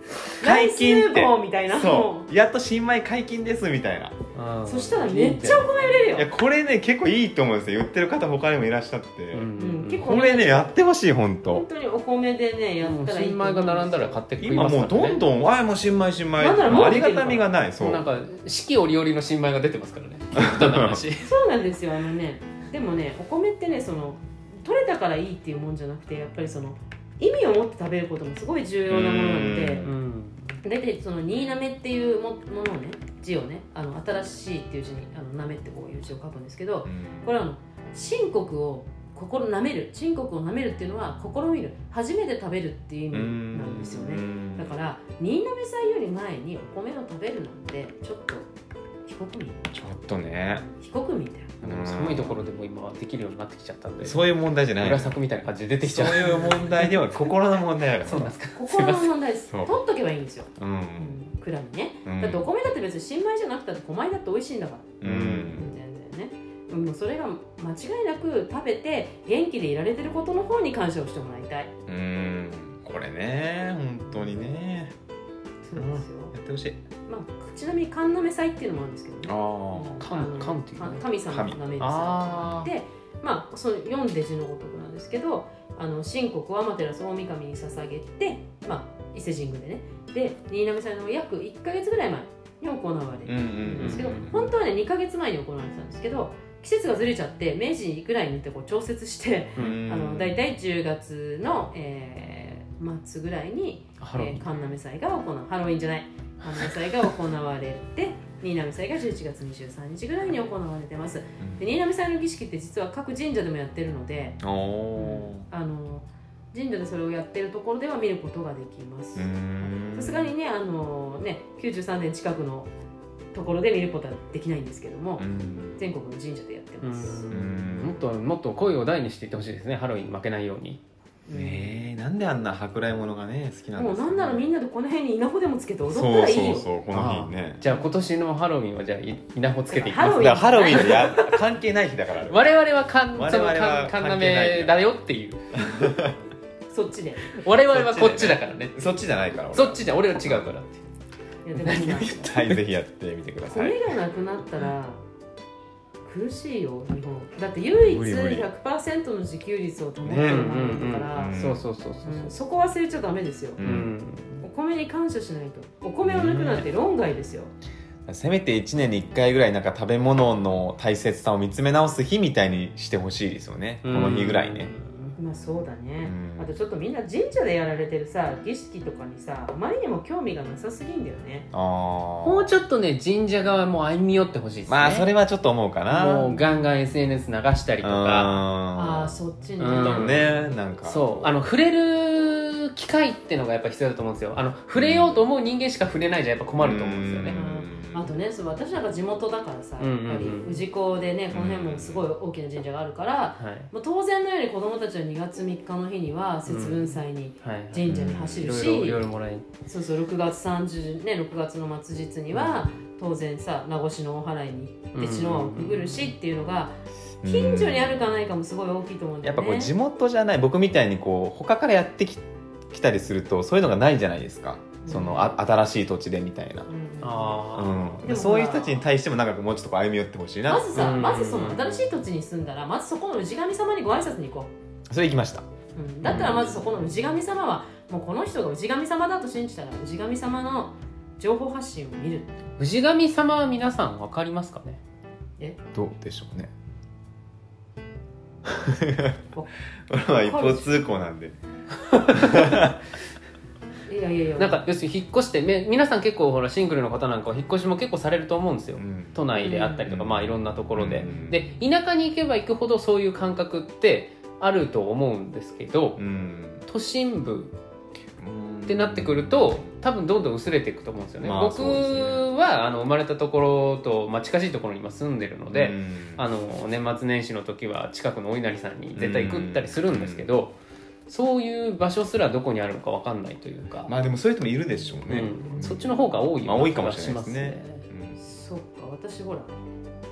ライ解ス禁ってヌーボーみたいなもそうやっと新米解禁ですみたいなうんそしたらめっちゃお米売れるよいやこれね結構いいと思うんですよ言ってる方他にもいらっしゃって、うん結構これねやってほしい本本当当にお米でねやっもうたらいいと新思う米が並んだら買って食い今ますかもらうどんんどん「あいもう新米新米」なんならもうもうあ出りてるがたみがないそうなんか四季折々の新米が出てますからねどんな 話そうなんですよあのねでもねお米ってねその取れたからいいっていうもんじゃなくてやっぱりその意味を持って食べることもすごい重要なものなのうでうん大体その「新なめ」っていうもものをね字をねあの新しいっていう字に「あのなめ」ってこういう字を書くんですけどこれはあの秦国を心舐める秦国を舐めるっていうのは試みる初めて食べるっていう意う味なんですよねだから新鍋祭より前にお米を食べるなんてちょっと非国民ちょっとね非国民だよでも寒いところでも今できるようになってきちゃったんでそういう問題じゃない裏作みたいな感じで出てきそちゃうういう問題では心の問題だからそうなんですかすい心まのせん問題ですそ取うっとけばいいんですよ、ううんん、蔵にねうんだってお米だって別に新米じゃなくたって小米だって美味しいんだから、う全ん然ねもうそれが間違いなく食べて元気でいられてることの方に感謝をしてもらいたいうんこれね本当にねそうなんですよ、やってほしいまあ、ちなみに神鍋祭っていうのもあるんですけどねああ神あの神っていうの神様の名前ですあーでまあその読んで字のごとくなんですけどあの神国を天照大神に捧げて、まあ、伊勢神宮でねで新浪祭の約1か月ぐらい前に行われうんるうんんですけど、うんうんうん本当はね2か月前に行われてたんですけど季節がずれちゃって明治ぐらいにってこう調節して、ううんんあの大体10月の、えー末ぐらいにハロウィえンー、神鍋祭が行わハロウィンじゃない神鍋祭が行われ て新浪祭が11月23日ぐらいに行われてますで新浪祭の儀式って実は各神社でもやってるのでおおあの神社でそれをやってるところでは見ることができますーさすがにねあのね93年近くのところで見ることはできないんですけども、うん全国の神社でやってうます、んんもっともっと声を大にしていってほしいですねハロウィン負けないようにうんねえなんであんな舶来物がね好きなんもでうすかなねんならみんなでこの辺に稲穂でもつけて踊ったらいいよそうそうそうこの日ねじゃあ今年のハロウィンはじゃあい稲穂つけていきハまロすウィンだからハロウィンでや関係ない日だからあれは我々はかん我そ々のはか関係んかんないなめだよっていうそっちで我々はこっちだからねそっちじゃないから俺そっちじゃ俺は違うからっていやでも何を言っはいぜひやってみてくだこさいれがなくなったら苦しいよ日本だって唯一無理無理100%の自給率を保ってるなんだから、うんそうそうそうそううんそこ忘れちゃダメですよ、ううんん、お米に感謝しないとお米を抜くなんて論外ですよ、せめて1年に1回ぐらいなんか食べ物の大切さを見つめ直す日みたいにしてほしいですよねこの日ぐらいねまあそうだね、うんあとちょっとみんな神社でやられてるさ儀式とかにさあまりにも興味がなさすぎんだよねあもうょちょっとね神社側も歩み寄ってほしいですねまあそれはちょっと思うかなもうガンガン SNS 流したりとかあああそっちに、うんでもねなんかそうあの触れる機会ってのがやっぱ必要だと思うんですよあの触れようと思う人間しか触れないじゃやっぱ困ると思うんですよねあとねそう私なんか地元だからさ、うんうんうんやっぱり氏子でねこの辺もすごい大きな神社があるから、はいまあ、当然のように子供たちは2月3日の日には節分祭にはいはい神社に走いるろいし、ろいろいろもらえそうそう6月30ね6月の末日には当然さ名護市の大祓いに行ってうん血の輪をくぐるしっていうのがうん近所にあるかないかもすごい大きいと思うんだやっよねぱこう地元じゃない僕みたいにこう他からやってき来たりするとそういうのがないじゃないですかそのあ新しい土地でみたいな、うんあうでもん、そういう人たちに対してもなんかもうちょっとこう歩み寄ってほしいなまずさうんまずその新しい土地に住んだらまずそこの氏神様にご挨拶に行こそれ行きましたう、うん、だったらまずそこの氏神様はもうこの人が氏神様だと信じたら氏神様の情報発信を見るあ氏神様は皆さん分かりますかねどうでしょう ねお俺は一方通行なんでいやいやいやなんか要するに引っ越してめ皆さん結構ほらシングルの方なんかは引っ越しも結構されると思うんですようん都内であったりとか、うんまあいろんなところで、うんで田舎に行けば行くほどそういう感覚ってあると思うんですけど、うん都心部うんってなってくると多分どんどん薄れていくと思うんですよね、まあ僕そうですねはあの生まれたところと、まあ、近しいところに今住んでるので、うんあの年末年始の時は近くのお稲荷さんに絶対行ったりするんですけど、そういう場所すらどこにあるのか分かんないというか、まあでもそういう人もいるでしょうね、うん、そっちの方が多いまようあ多ない気かもがししれなまいですすねね。そっか私ほら